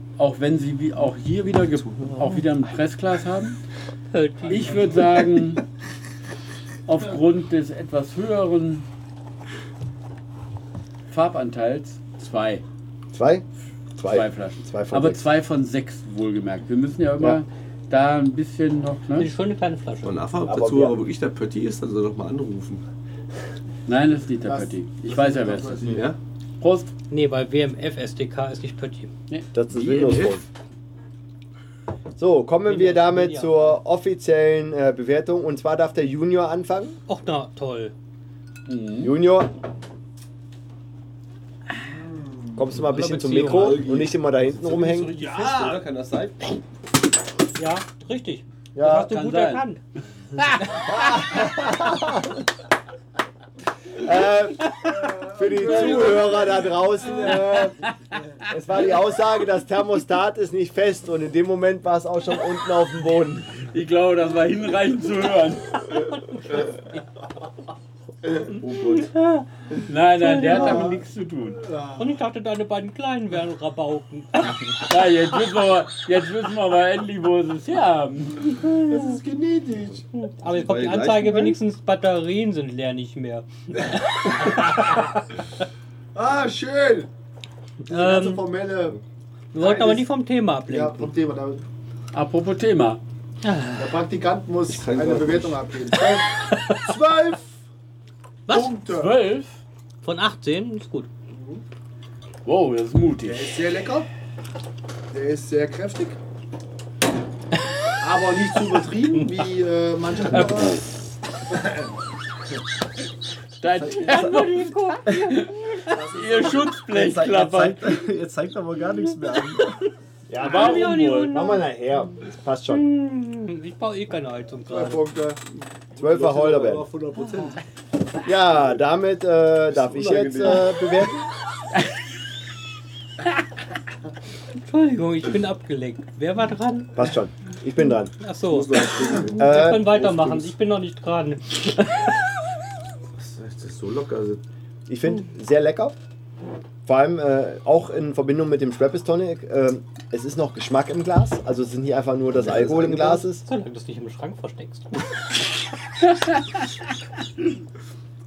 auch wenn sie wie auch hier wieder ge- auch wieder ein Pressglas haben, ich würde sagen, aufgrund des etwas höheren Farbanteils zwei. Zwei? Zwei Flaschen. Zwei von aber sechs. zwei von sechs wohlgemerkt. Wir müssen ja immer Ja. da ein bisschen noch. Eine Ne? schöne kleine Flasche. Und nachher, ob der Aber Zuhörer wir- wirklich der Pötti ist, dann soll er doch mal anrufen. Nein, das ist nicht der Das- Party. Ich weiß ja, wer es das ist. weiß ich. Ja? Prost! Nee, bei WMF SDK ist nicht Pötti. Das ist Die Windows Elf. Phone. So, kommen wir Windows, damit Media. zur offiziellen äh, Bewertung. Und zwar darf der Junior anfangen. Och na, toll. Mhm. Junior, kommst du mal ein Hallo, bisschen zum Beziehung, Mikro Algi. und nicht immer da hinten rumhängen. Ja! Fest, oder? Kann das sein? Ja, richtig. Ja, das hast du kann gut sein. erkannt. Für die Zuhörer da draußen, äh, es war die Aussage, das Thermostat ist nicht fest und in dem Moment war es auch schon unten auf dem Boden. Ich glaube, das war hinreichend zu hören. Oh Gott. Nein, nein, der hat damit nichts zu tun. Und ich dachte, deine beiden Kleinen wären Rabauken. Ja, jetzt, wissen wir, aber- jetzt wissen wir aber endlich, wo sie es herhaben. Das ist genetisch. Aber jetzt kommt die Bei den Anzeige, gleichen wenigstens Batterien sind leer nicht mehr. Ah, schön. Diese ganze Ähm, formelle. wir wollten aber Nein, nicht vom Thema Ja, ablenken. vom Thema. Da, Apropos Thema. der Praktikant muss kann eine gar Bewertung abgeben. Zwölf- Zwölf Was? Punkte. Zwölf? Von 18? Ist gut. Wow, das ist Der mutig. ist sehr lecker. Der ist sehr kräftig. Aber nicht zu übertrieben, wie äh, manche andere. Dein Ihr Schutzblech Jetzt zeigt- jetzt klappert. zeigt- Jetzt zeigt er wohl gar nichts mehr an. Ah, Ja, mach, Warum wohl? mach mal nachher. Das passt Hm. schon. Ich baue eh keine Heizung Zwei gerade. Punkte. 12er Holderbeeren. Auf 100%. Ja, damit äh, darf ich jetzt äh, bewerten. Entschuldigung, ich bin abgelenkt. Wer war dran? Passt schon. Ich bin dran. Achso, Muss noch ein Stück. wir Äh, können weitermachen. Ich bin noch nicht dran. Das ist so locker. Also, ich finde sehr lecker. Vor allem äh, auch in Verbindung mit dem Strappis Tonic. ähm, es ist noch Geschmack im Glas. Also es sind hier einfach nur, dass Alkohol im Glas ist. Solange du es nicht im Schrank versteckst. ich